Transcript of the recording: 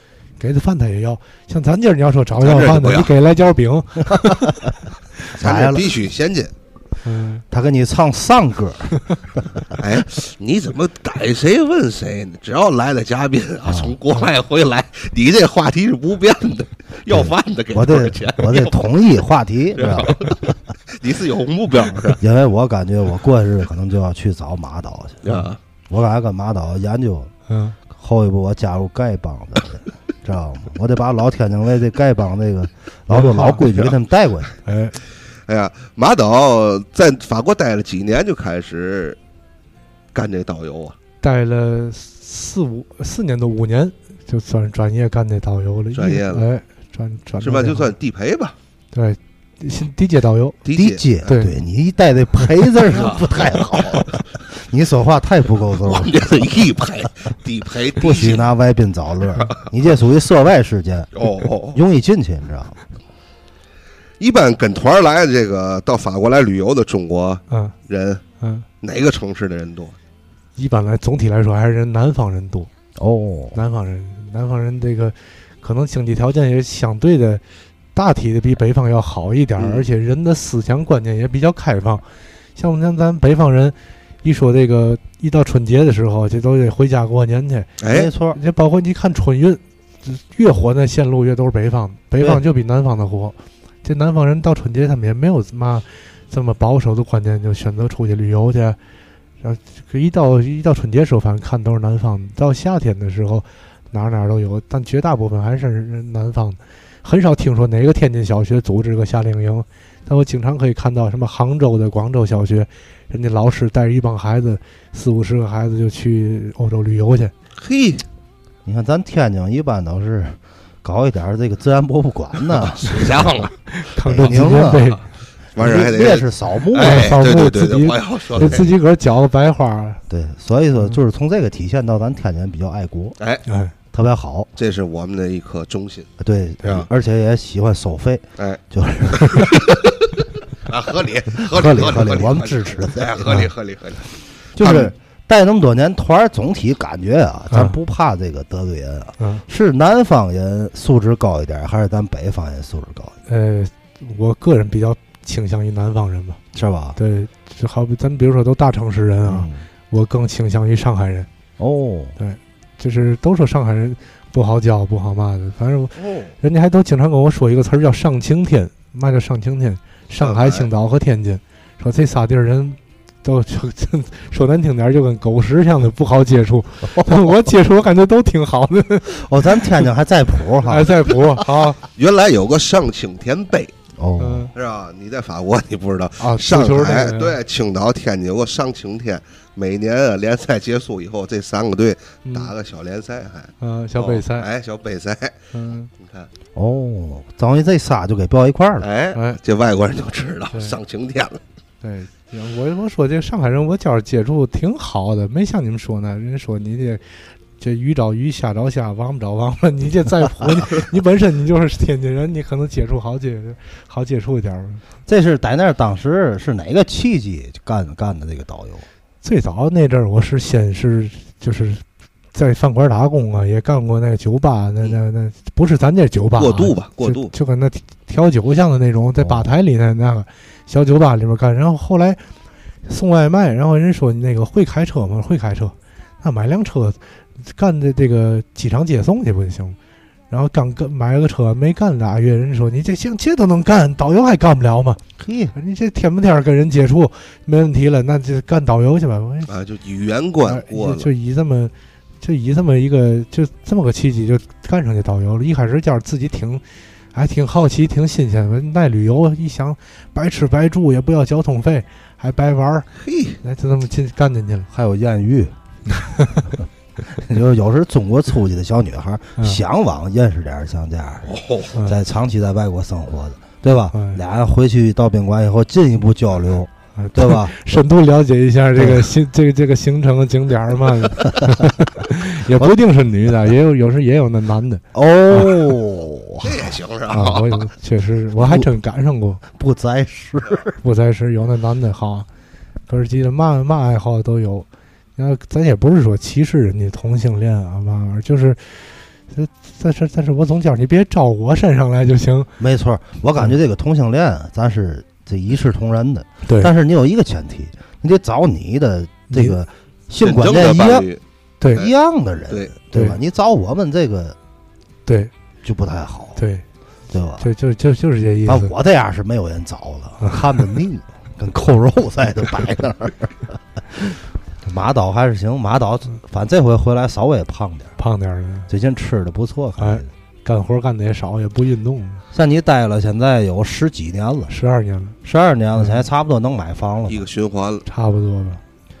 给的饭他也要，像咱今儿你要说找要咱这饭就不的，要你给来件饼，咱来这了必须先进。嗯，他给你唱丧歌，哎，你怎么逮谁问谁呢？只要来了嘉宾啊，啊从国外回来，你这话题是不变的，要饭的给我多少得钱？我得统一话题，知道吧？ 你是有目标 的因为我感觉我过日子可能就要去找马导去，啊？我感觉跟马导研究嗯，后一步我加入丐帮子去，知道吗？我得把老天津卫这丐帮这个老多老规矩给他们带过去。哎，哎呀，马导在法国待了几年，就开始干这导游啊，待了四五四年多五年，就算转业干这导游了，专业了哎，转转是吧？到这就算行地陪吧，对，新地界导游，地低阶，对你一带这陪字儿就不太好，你说话太不够 我揍，们这是一陪， 地陪不啊许呢。拿外宾找乐儿，你这属于涉外事件，哦哦，哦容易进去，你知道吗？一般跟团儿来的这个到法国来旅游的中国嗯人，嗯，哪个城市的人多？一般来总体来说还是人南方人多，哦，南方人南方人这个可能经济条件也相对的大体的比北方要好一点儿，嗯而且人的思想观念也比较开放，像像咱北方人。一说这个，一到春节的时候，这都得回家过年去。没哎，错，你包括你看春运，这越火那线路越都是北方的，北方就比南方的火。这南方人到春节他们也没有嘛这么保守的观念，就选择出去旅游去。然后这一到一到春节时候，反正看都是南方的。到夏天的时候，哪儿哪儿都有，但绝大部分还是南方的。很少听说哪个天津小学组织个夏令营，但我经常可以看到什么杭州的广州小学，人家老师带着一帮孩子，四五十个孩子就去欧洲旅游去。嘿，你看咱天津一般都是搞一点儿这个自然博物馆呢，水象了，抗战期间北被宁完事儿还你也得是扫墓啊，哎，扫对对墓对自己对，我要说给这自己个儿搅个白花儿，对，所以说嗯就是从这个体现到咱天津比较爱国，个，哎，哎，特别好，这是我们的一颗中心，对对啊，而且也喜欢收费，哎，就是啊，合理，合合理合合理，理，我们支持，哎，合啊理，合理，合理，就是带那么多年团儿，总体感觉啊，咱嗯不怕这个得罪人啊，嗯，是南方人素质高一点，还是咱北方人素质高一点，呃，我个人比较倾向于南方人吧，是吧？对，就好比咱们比如说都大城市人啊，嗯，我更倾向于上海人，哦，就是都说上海人不好教不好骂的，反正我哦，人家还都经常跟我说一个词儿叫上青天，嘛叫上青天？上海、上海青岛和天津，说这仨地儿人。都就说 难听点儿，就跟狗屎一样的不好接触。我接触，我感觉都挺好的，哦，咱天津还在谱哈还，在谱啊，原来有个上青天杯哦，嗯是吧？你在法国你不知道，啊， 上足球那海个对青岛、天津有个上青天，每年啊联赛结束以后，这三个队嗯打个小联赛，还嗯小北哦赛，哎，小杯赛，嗯，你看，哦，等于这仨就给标一块儿了，哎哎，这外国人就知道对上青天了，对，我我说这个上海人，我觉着接触挺好的，没像你们说呢。人家说你这这鱼找鱼，虾找虾，王八找王八， 你这在乎你你本身你就是天津人，你可能接触好接好接触一点儿。这是在那儿当时是哪个契机干干的这个导游？ 最早那阵儿，我是先是就是在饭馆打工啊，也干过那个酒吧，那那那不是咱这酒吧、啊，过渡吧，过就渡，就跟那调酒像的那种，在哦吧台里那那个小酒吧里边干。然后后来送外卖，然后人说你那个会开车吗？会开车，那买辆车干这这个机场接送去不就行吗？然后刚干买了个车，没干俩月，人说你这行这都能干，导游还干不了吗？嘿，你这天不天儿跟人接触，没问题了，那就干导游去吧。我啊，就语言关哎过就了，就以这么，就以这么一个就这么个契机就干上去导游了。一开始觉得自己挺，还挺好奇，挺新鲜的。那旅游一想，白吃白住也不要交通费，还白玩儿，嘿，哎，就这么进干进去了。还有艳遇。就是有时中国出去的小女孩儿嗯想往认识点儿像这样儿哦，嗯在长期在外国生活的，对吧嗯？俩人回去到宾馆以后进一步交流，哎对？吧？ 深度了解一下这个行这个这个行程景点 儿嘛，也不一定是女的，也有有时也有那男 的哦，这也行是吧？啊。我有确实我还真赶上过， 不在是不才是有那男的哈，可是记得嘛嘛爱好都有。然后咱也不是说歧视人家同性恋啊嘛玩意儿，就是，呃但是但是我总觉得你别招我身上来就行。没错儿。我感觉这个同性恋啊咱是这一视同仁的，对但是你有一个前提，你得找你的这个性真观正念的一伴样侣，对一样的人，对，对吧？对你找我们这个对就不太好，对，对吧？就就就就是这意反思正。我这样是没有人找 了，看着腻，跟扣肉似的摆那儿。 马导还是行，马导反正这回回来稍微胖点儿，胖点儿的，最近吃的不错，看着哎干活干的也少，也不运动，像你待了现在有十几年了，十二年了，十二年了，嗯现在差不多能买房了一。个循环了，差不多吧。